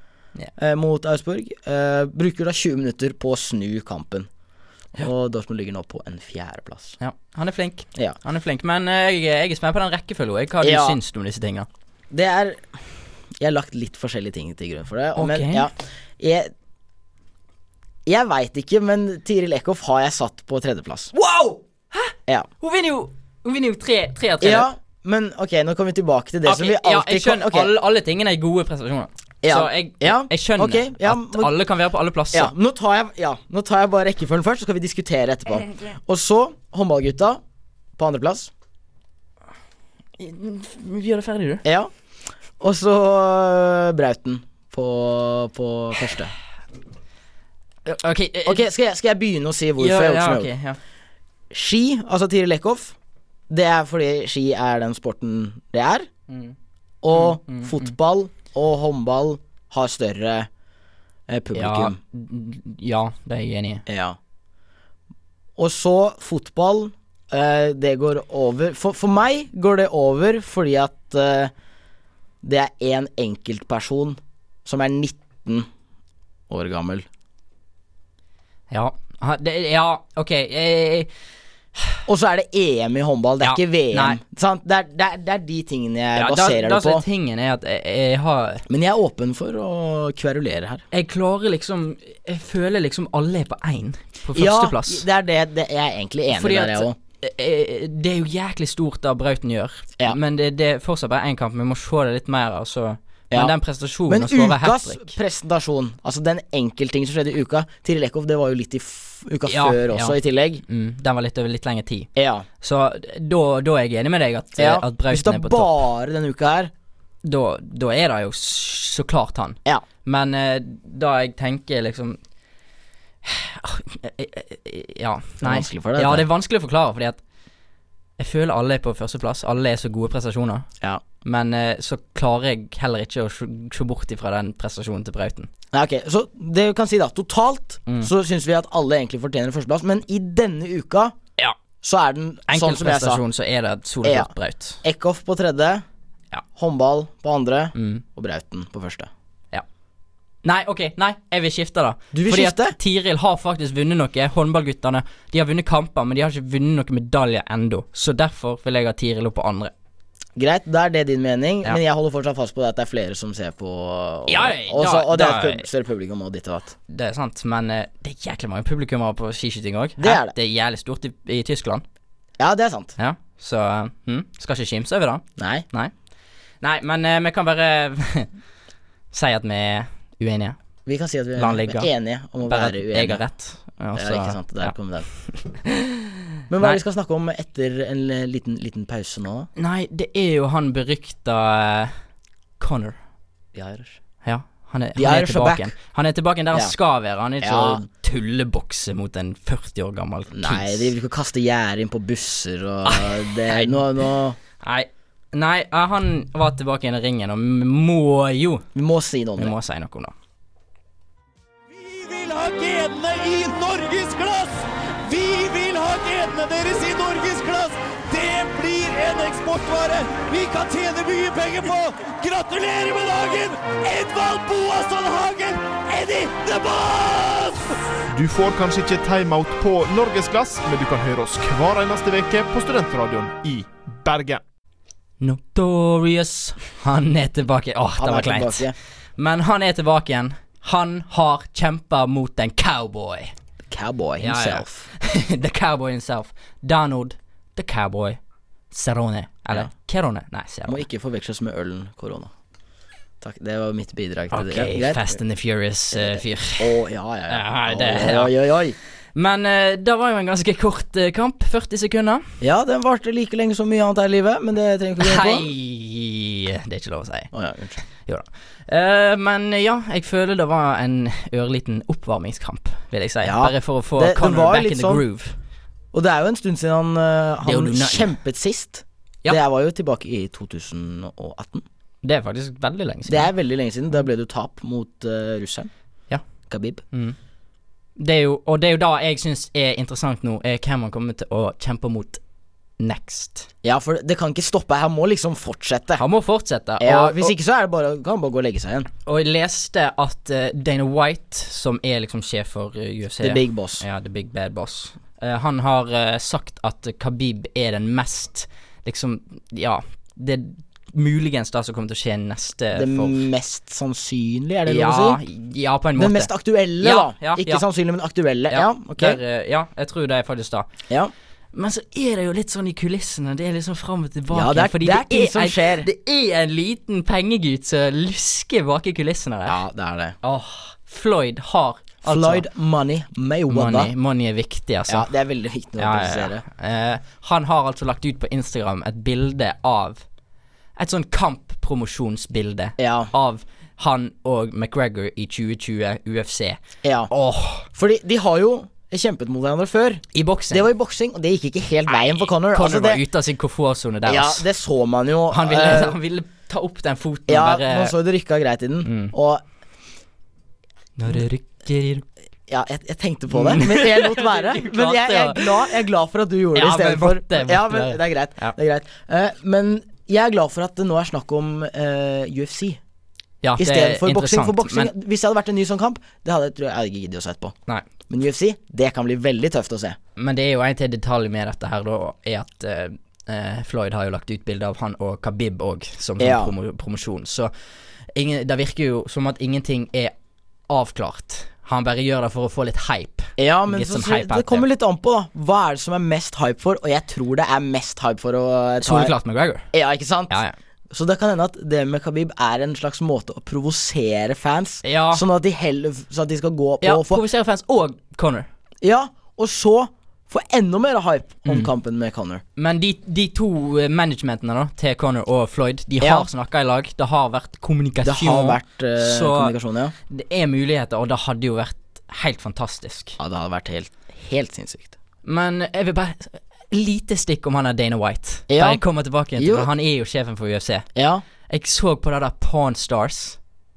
Ja. eh, mot Augsburg. eh, bruker da 20 minutter på å snu kampen. Og Dortmund ligger nå på en fjerdeplass. Ja, han er flink. Ja. Han er flink, Men eh, jeg, jeg er spent på den rekkefølgen. jeg. Hva Ja. du syns om disse tinga. Det er Jeg har lagt litt forskjellige ting til grunn for det. og- Men Ok. ja Jeg, jeg veit ikke, men Tiril Eckhoff har jeg satt på tredjeplass. Wow! Ja. Hun vinner jo Hun vinner jo tre, tre av tre. ja, men ok, nå kommer vi tilbake til det Ok, som vi ja, alltid jeg skjønner, kan ok. alle, alle tingene er gode prestasjoner. Ja. Så jeg, Ja. jeg skjønner Ok, ja, at men- alle kan være på alle Ja, plasser. nå tar, jeg, ja, nå tar jeg bare rekkefølgen først, så skal vi diskutere etterpå. Og så håndballgutta på andreplass. Vi gjør det ferdig, du. Ja. Og så øh, Brauten på, på første. Ok, eh, Ok, skal jeg, skal jeg begynne å si hvorfor ja, jeg har gjort ja, som jeg har ok, gjort? ja. Ski, altså Tiril Eckhoff, det er fordi ski er den sporten det er. Mm. Og fotball og håndball har større eh, Ja, publikum. n- ja, det er jeg enig i. Ja. Og så fotball. eh, det går over for, for meg går det over fordi at eh, det er én en enkeltperson som er 19 år gammel. Ja. Ha, det, ja, ok. eh, Og så er det EM i håndball, det er Ja, ikke VM. nei. Sant? Det, er, det, er, det er de tingene jeg ja, da, baserer da, det så på. er tingen er at jeg, jeg har Men jeg er åpen for å kverulere her. Jeg klarer liksom Jeg føler liksom alle er på én på Ja, førsteplass. det er det, det jeg er egentlig enig Fordi at med deg òg. eh, det er jo jæklig stort det Brauten gjør, Ja. men det, det er fortsatt bare én kamp. Vi må se det litt mer. Altså. Men Ja. den prestasjonen Men å skåre ukas hat trick presentasjon, altså den enkelttingen som skjedde i uka Tiril Eckhoff, det var jo litt i f uka Ja, før også, ja. i tillegg. mm, Den var litt over litt lengre tid. Ja. Så da, da er jeg enig med deg at, eh, ja. at Hvis det Brauten er er på topp. bare denne uka her Da, da er det jo s- så klart han. Ja. Men eh, da jeg tenker liksom Ah, eh, eh, Ja, nei. vanskelig for deg, ja, dette. det er vanskelig å forklare, fordi at jeg føler alle er på førsteplass. Alle er så gode prestasjoner. Ja. Men eh, så klarer jeg heller ikke å se se bort ifra den prestasjonen til Brauten. Nei, ok, Så det vi kan si, da, totalt Mm. så syns vi at alle egentlig fortjener en førsteplass, men i denne uka Ja. så er den sånn som jeg sa. Enkeltprestasjon, så er det et Ja. soleklart Braut. Eckhoff på tredje, Ja. håndball på andre Mm. og Brauten på første. Nei, ok, nei, jeg vil skifte, da. Du vil Fordi skifte? at Tiril har faktisk vunnet noe. Håndballguttene de har vunnet kamper, men de har ikke vunnet noen medaljer ennå. Så derfor vil jeg ha Tiril opp på andre. Greit, da er det din mening, Ja. men jeg holder fortsatt fast på det at det er flere som ser på, og, Ja, ja, og, så, da- og det er da- pub- større publikum og ditt og datt. Det er sant, men eh, det er jæklig mange publikummere på skiskyting òg. Det er det. Det er jævlig stort i, i Tyskland. Ja, det er sant. Ja, så eh, hm, skal ikke kimse over det. Nei. Nei. Nei, men eh, vi kan bare si at vi er uenige. Vi kan si at vi La han er ligge. enige om å Bare at være jeg uenige. har rett. og Ja, så- ikke sant. Der ja. kom den. Men hva er Nei. det vi skal snakke om etter en l- liten, liten pause nå? da? Nei, det er jo han berykta eh, Connor. Ja. Han er, The han er Irish are back. tilbake igjen. Han er tilbake igjen der Ja. han skal være. Han er ikke Ja. å tullebokse mot en 40 år gammel kis. Nei, de vil ikke kaste gjerde inn på busser og det Nå, nå Nei. Nei, eh, han var tilbake igjen i ringen, og vi må jo Vi må si noe om Vi det. må si noe om det. Vi vil ha genene i norgesklass! Vi vil ha genene deres i norgesklass! Det blir en eksportvare vi kan tjene mye penger på! Gratulerer med dagen, Edvald Boasson Hagen, Eddie the Boss! Du får kanskje ikke timeout på norgesglass, men du kan høre oss hver eneste uke på Studentradioen i Bergen. Notorious. Han er tilbake. Åh, det Han er var kleint. tilbake. Men han er tilbake igjen. Han har kjempa mot en cowboy. Cowboy Ja, ja. himself. the cowboy himself. Donald the cowboy Cerrone. Eller Ja. Kerone. Nei, Må Cerrone. ikke forveksles med ølen korona. Takk, det var mitt bidrag til Ok, det. Ja, greit. Fast and the eh, Furious-fyr. Å, ja, ja, ja. oi, oi, oi. Men eh, det var jo en ganske kort eh, kamp. 40 sekunder. Ja, den varte like lenge som mye annet her i livet, men det trenger vi ikke gå inn på. Hei! Det er ikke lov å si. Å, ja, jo da. Eh, men ja, jeg føler det var en ørliten oppvarmingskamp, vil jeg si. Ja, Bare for å få det- det Conor var back litt in the sånn- groove. Og det er jo en stund siden han, eh, Det er jo han Luna- kjempet sist. Ja. Det her var jo tilbake i 2018. Det er faktisk veldig lenge siden. Det er veldig lenge siden. Da ble det jo tap mot eh, russeren. Ja. Khabib. Mm. Det er jo, og det er jo da jeg syns er interessant nå, er hvem han kommer til å kjempe mot next. Ja, for det kan ikke stoppe. Han må liksom fortsette. Han må fortsette. Ja, og- hvis og- ikke så er det bare, kan han bare gå og legge seg igjen. Og jeg leste at eh, Dana White, som er liksom sjef for eh, UFC The big boss. Ja, the big bad boss. Eh, han har eh, sagt at Khabib er den mest liksom Ja, det er muligens det som kommer til å skje neste Det for mest sannsynlige, er det ja, lov å si? ja, på en måte. Den mest aktuelle, Ja, da. ja, ikke ja. sannsynlig, men aktuelle. Ja, ok. der, eh, ja, jeg tror det er faktisk det. Ja. Men så er det jo litt sånn i kulissene. Det er liksom fram og tilbake. Ja, det er- fordi det er ting som en, skjer. Det er en liten pengegutt som lusker bak i kulissene der. ja, det er det. Åh, Floyd har altså Floyd Money Mayweather. money, money er viktig, altså. Ja, det er veldig viktig å Ja, ja, presisere. ja. Eh, han har altså lagt ut på Instagram et bilde av Et sånn kamppromosjonsbilde Ja. av han og McGregor i 2020 UFC. Ja. Åh, Fordi de har jo kjempet mot hverandre før. I boksing. Det var i boksing, og det gikk ikke helt veien for Connor. Conor Altså, var det, ute av sin komfortsone der, ja, ass. det så man jo. han, ville, eh, han ville ta opp den foten ja, og bare Mm. man så jo det rykka greit i den. Og Når det rykker i ja, jeg, jeg tenkte på det, men jeg lot være. Du klarte Men jeg, jeg, er Mm. det. glad, jeg er glad for at du gjorde det Ja, men istedenfor. måtte, måtte Ja, men være. det er greit. Ja. Det er greit. Eh, men jeg er glad for at det nå er snakk om eh, UFC. Ja, det er Istedenfor boksing. For interessant, boksing, men hvis det hadde vært en ny sånn kamp, det hadde jeg, tror jeg, jeg hadde ikke giddet å se på. Nei. Men UFC, det kan bli veldig tøft å se. Men det er jo en til detalj med dette her, da, er at eh, eh, Floyd har jo lagt ut bilde av han og Khabib òg, som sånn Ja. promo promosjon. Så ingen, det virker jo som at ingenting er avklart. Han bare gjør det for å få litt hype. Ja, men Get så, some så, hype out det kommer there. litt an på, da. Hva er det som er mest hype for? Og jeg tror det er mest hype for å eh, ta Soleklart McGregor. Ja, ikke sant? Ja, ja. Så det kan hende at det med Khabib er en slags måte å provosere fans Ja. Sånn at de heller Sånn at de skal gå på Ja, og få Provoserer fans og Connor. Ja, og så få enda mer hype om kampen med Conor. Men de, de to eh, managementene da til Connor og Floyd, de Ja. har snakka i lag. Det har vært Det kommunikasjon. har vært eh, så kommunikasjon, ja. det er muligheter, og det hadde jo vært helt fantastisk. Ja, det hadde vært helt, helt sinnssykt. Men jeg vil bare Lite stikk om han er Dana White. Ja. Da jeg kommer tilbake igjen til Jo. det. Han er jo sjefen for UFC. Ja. Jeg så på det der Pawn Stars